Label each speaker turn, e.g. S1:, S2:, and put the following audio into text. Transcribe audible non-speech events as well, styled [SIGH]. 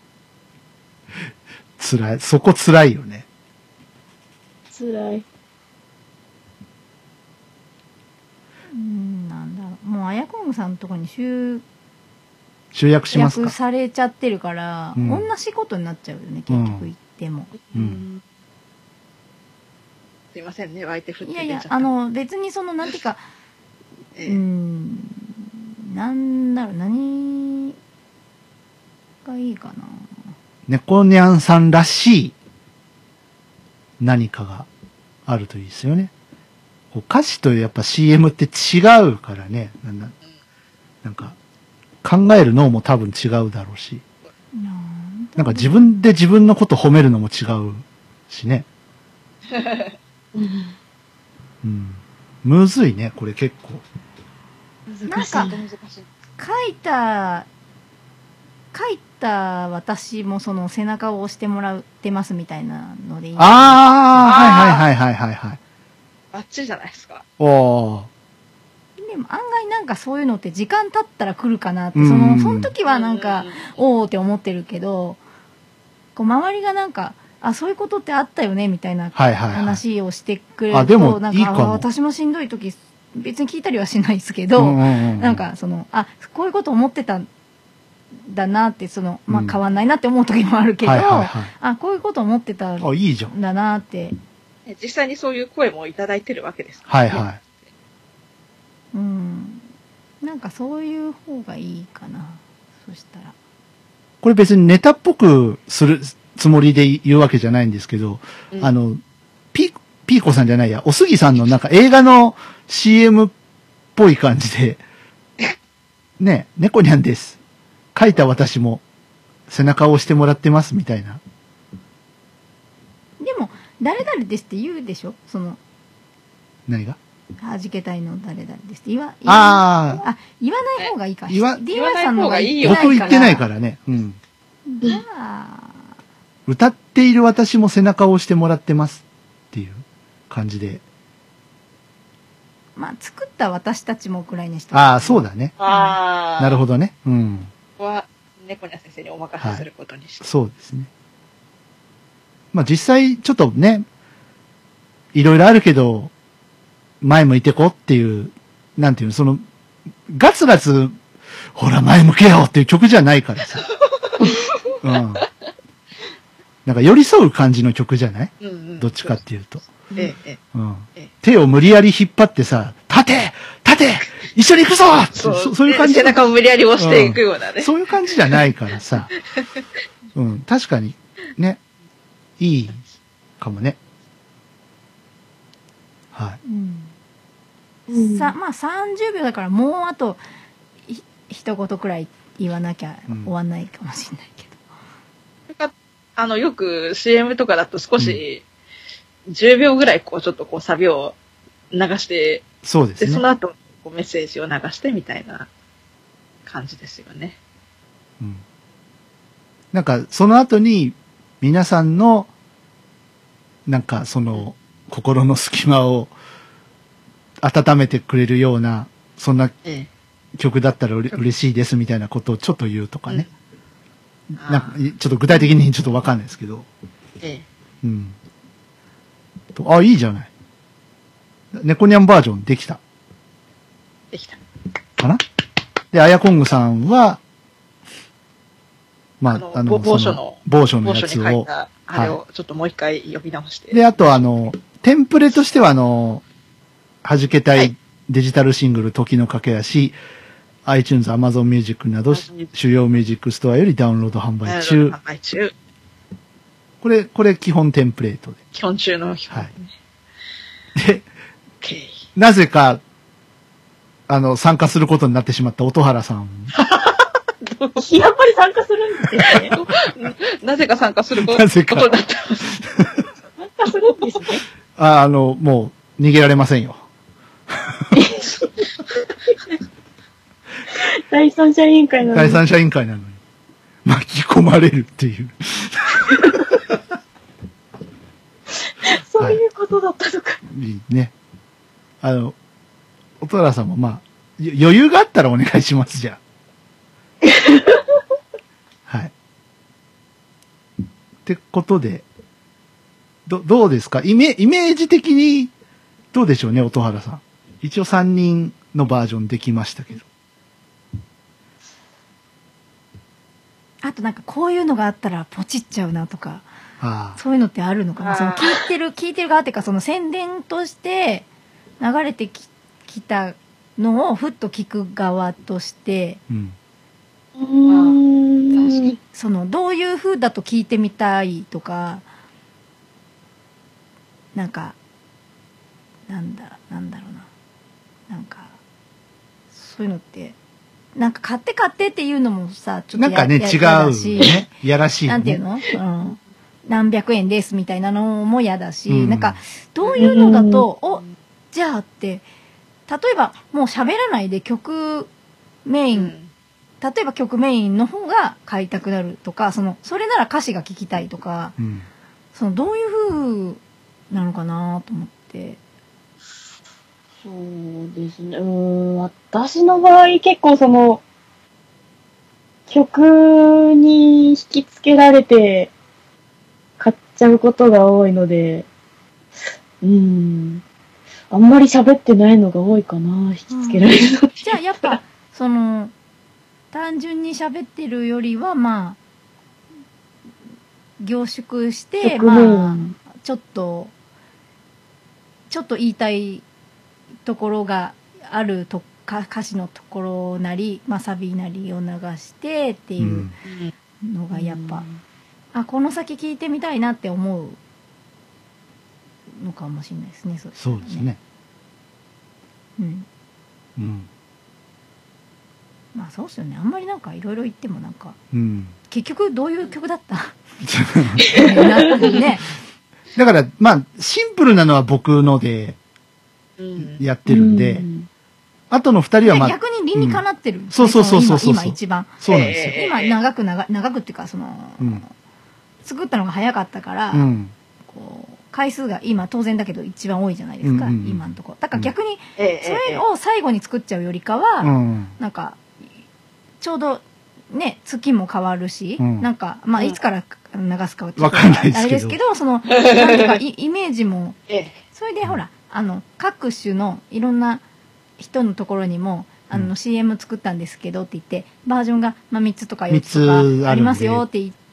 S1: 辛い。そこ辛いよね。
S2: 辛い。
S3: ううんなんだろう。もう、あやこんさんとかに集
S1: 集約します
S3: 約
S1: か。
S3: されちゃってるから、
S1: うん
S3: 同じことになっちゃうよね、結局言っても。
S1: うん
S4: すいませんね、湧いて振って
S3: い
S4: 出ち
S3: や
S4: ゃった。
S3: いや、あの、別にその、なんていうか、う
S4: え
S3: ー
S4: え、
S3: ん、なんだろう、何がいいかな。
S1: 猫ニャンさんらしい何かがあるといいですよね。こう歌詞とやっぱ CM って違うからね。なんだなんか、考える脳も多分違うだろうし。
S3: なんだ
S1: なん
S3: ろ
S1: か
S3: う
S1: 自分で自分のこと褒めるのも違うし
S3: [LAUGHS]
S1: ね。うん。むずいね、これ結構。
S3: なん
S4: 難
S3: か
S4: しい。
S3: 書いた、書いた私もその背中を押してもらってますみたいなのでいい。
S1: ああ、はいはいはいはいはいはい。
S4: バッチリじゃないですか。
S1: おー。
S3: でも案外なんかそういうのって時間経ったら来るかなって、
S1: うん
S3: その、その時はなんか
S4: う、う
S3: おーって思ってるけど、こう周りがなんか、あ、そういうことってあったよねみたいな
S1: はいはいはい。
S3: 話をしてくれると、
S1: あでも
S3: なん
S1: いいかも
S3: あ私もしんどい時別に聞いたりはしないですけ
S1: う
S3: ど、
S1: んうんうん
S3: なんかそのあこういうこと思ってたんだなってその、ま
S1: う
S3: あ、
S1: ん
S3: 変わんないなって思う時もあるけど、
S1: はいはいはい。
S3: あこういうこと思ってたん
S1: あ、いいじゃん。
S3: だなって、
S4: ね実際にそういう声もいただいてるわけですから
S1: はい
S4: ね
S1: はい。
S3: うん、なんかそういう方がいいかなそしたら。
S1: これ別にネタっぽくするつもりで言うわけじゃないんですけど、
S4: うん
S1: あの、ピ、ピーコさんじゃないや、おすぎさんのなんか映画の CM っぽい感じで、 [LAUGHS] ね、猫にゃんです。書いた私も背中を押してもらってますみたいな。
S3: でも誰々ですって言うでしょその
S1: 何が
S3: 弾けたいの誰々ですって言わ言わ
S1: ああ、
S3: あ言わない方がいいか
S1: 言わ
S3: DY さんの方が言
S4: 言
S3: ってないから
S1: 僕言ってないからね。うん。
S3: うあ
S1: 歌っている私も背中を押してもらってますっていう感じで。
S3: ーまあ、作った私たちもくらいにした
S1: ああ、そうだね。
S4: ああ。
S1: なる
S4: ほど。
S1: ほどね。うん。
S4: ここは、猫ニャ先生にお任せすることにして。
S1: そうですね。まあ実際、ちょっとね、いろいろあるけど、前向いてこっていう、なんていうの、その、ガツガツ、ほら前向けよっていう曲じゃないから
S4: [LAUGHS]
S1: さ。うん。なんか寄り添う感じの曲じゃない
S4: うんう
S1: [LAUGHS]
S4: ん
S1: どっちかっ。ていうと。
S4: ええ、ええ。
S1: うん
S4: ええ。
S1: 手を無理やり引っ張ってさ、立て立て一緒に行くぞそそういう感じ
S4: で背中を無理やり押していくようなね。
S1: そういう感じじゃないから
S4: [LAUGHS]
S1: さ。うん、確かに、ね、いいかもね。はい。
S3: うんさまあ30秒だからもうあとひ一言くらい言わなきゃ
S1: うん
S3: 終わんないかもしれないけど、
S4: あの、よく CM とかだと少し、10秒ぐらい、こう、ちょっとこう、サビを流して、
S1: そうで
S4: で、
S1: す
S4: そ
S1: ね。
S4: の後、こうメッセージを流してみたいな感じですよね。
S1: うん、なんか、その後に、皆さんの、なんか、その、心の隙間を温めてくれるような、そんな
S4: え
S1: 曲だったらうれ嬉しいですみたいなことをちょっと言うとかね。
S4: え。
S1: なん
S4: あ
S1: か
S4: あ、
S1: ちょっと具体的にちょっとわかんないですけど。
S4: え
S1: うん。とあ、いいじゃない。猫ニャンバージョンできた。
S4: え。できた。
S1: かなで、アヤコングさんは、ま
S4: あ
S1: あ
S4: の、
S1: あの、
S4: 某某
S1: そ
S4: 所の
S1: 某所の
S4: 某
S1: や
S4: 所に
S1: つ
S4: 書い
S1: を。
S4: た、あれを、ちょっともう一回読み直して。
S1: で、あとあの、テンプレとしてはあの、弾けた
S4: はいい
S1: デジタルシングル、時の駆け足、iTunes、Amazon Music など、
S4: Amazon
S1: 主要ミュージックストアよりダウンロード販売中。
S4: 販売中。
S1: これ、これ基本テンプレートで。
S4: 基本中の基本。 [LAUGHS]
S1: はいで、
S4: OK
S1: なぜか、あの、参加することになってしまった音原さん。
S2: やっぱり参加するんですね。
S4: なぜか参加するこ
S1: な
S4: と
S1: ぜか
S4: になってます。
S2: 参加するんですね。
S1: ああの、もう、逃げられませんよ。
S2: 第三者委員会の。
S1: 第三者委員会なのに。巻き込まれるっていう。
S2: そういうことだったのか。
S1: いいね。あの、音原さんもまあ、よ余裕があったらお願いします、じゃ
S3: [LAUGHS]
S1: あ。はい。ってことで、ど、どうですかイメイメージ的に、どうでしょうね、音原さん。一応3人のバージョンできましたけど。
S3: あとなんかこういうのがあったらポチっちゃうなとか
S1: ああ。
S3: そういうのってあるのかな
S4: あー
S3: その聞いてる聞いてる側っていうかその宣伝として流れてききたのをふっと聞く側として
S1: うん。
S2: うーん。
S3: そのどういう風だと聞いてみたいとかなんかなんだなんだろうななんかそういうのってなんか買って買ってっていうのもさちょっ
S1: な
S3: と
S1: んかね、違う
S3: や
S1: よ
S3: だし
S1: ね。いやらしいよね。
S3: なんていうの、うん、何百円ですみたいなのも嫌だし、
S1: うん
S3: なんかどういうのだと、おじゃあって例えばもう喋らないで曲メイン、例えば曲メインの方が買いたくなるとかそのそれなら歌詞が聞きたいとか
S1: うん。
S3: そのどういう風なのかなと思って
S2: そうですね。うーん。私の場合、結構その、曲に引き付けられて買っちゃうことが多いので、うーん。あんまり喋ってないのが多いかな、引き付けられるの。
S3: じゃあやっぱその単純に喋ってるよりはまあ凝縮して
S2: 曲メイ
S3: まあ
S2: ン。
S3: ちょっとちょっと言いたいところがあるとか歌詞のところなり、まあ、サビなりを流してって
S1: う
S3: いうんうのがやっぱ、あこの先聞いてみたいなって思うのかもしれないですねそした
S1: そ
S3: ら
S1: うですね。
S3: うん
S1: うん。
S3: まあそうですよねあんまりなんかいろいろ言ってもなんか [LAUGHS]
S1: うん。
S3: 結局どういう曲だった
S1: [LAUGHS]
S3: ねなったりね
S1: だから、まあ、シンプルなのは僕ので
S4: うん。うん。
S1: やってるんで、
S2: うん
S1: あとの二人はまあ、
S3: 逆に理にかなってるんです
S1: そ
S3: ね、
S1: うそうそうそうそう
S3: 今今一番。
S1: そうなんですよ。
S4: えー
S3: 今長く長長くっていうかその、
S1: うん
S3: 作ったのが早かったから、
S1: うん。
S3: こう回数が今当然だけど一番多いじゃないですか、
S1: うんうんうん
S3: 今のとこだから逆に
S4: ええ
S3: それを最後に作っちゃうよりかは、
S1: うん。
S3: なんかちょうどね月も変わるし、
S1: うん
S3: なんかまあ
S4: うん
S3: いつから流すかはちょっと
S1: わかんないですけど
S3: あれですけど
S4: [LAUGHS]
S3: そのなんていうかイイメージも
S4: ええ
S3: それでほらあの各種のいろんな人のところにもあ
S1: う
S3: の
S1: ん
S3: CM 作ったんですけどって言ってバージョンが、まあ、3つとか
S1: 三
S3: 4
S1: つあるん
S3: つと
S1: で
S3: かありますよって言って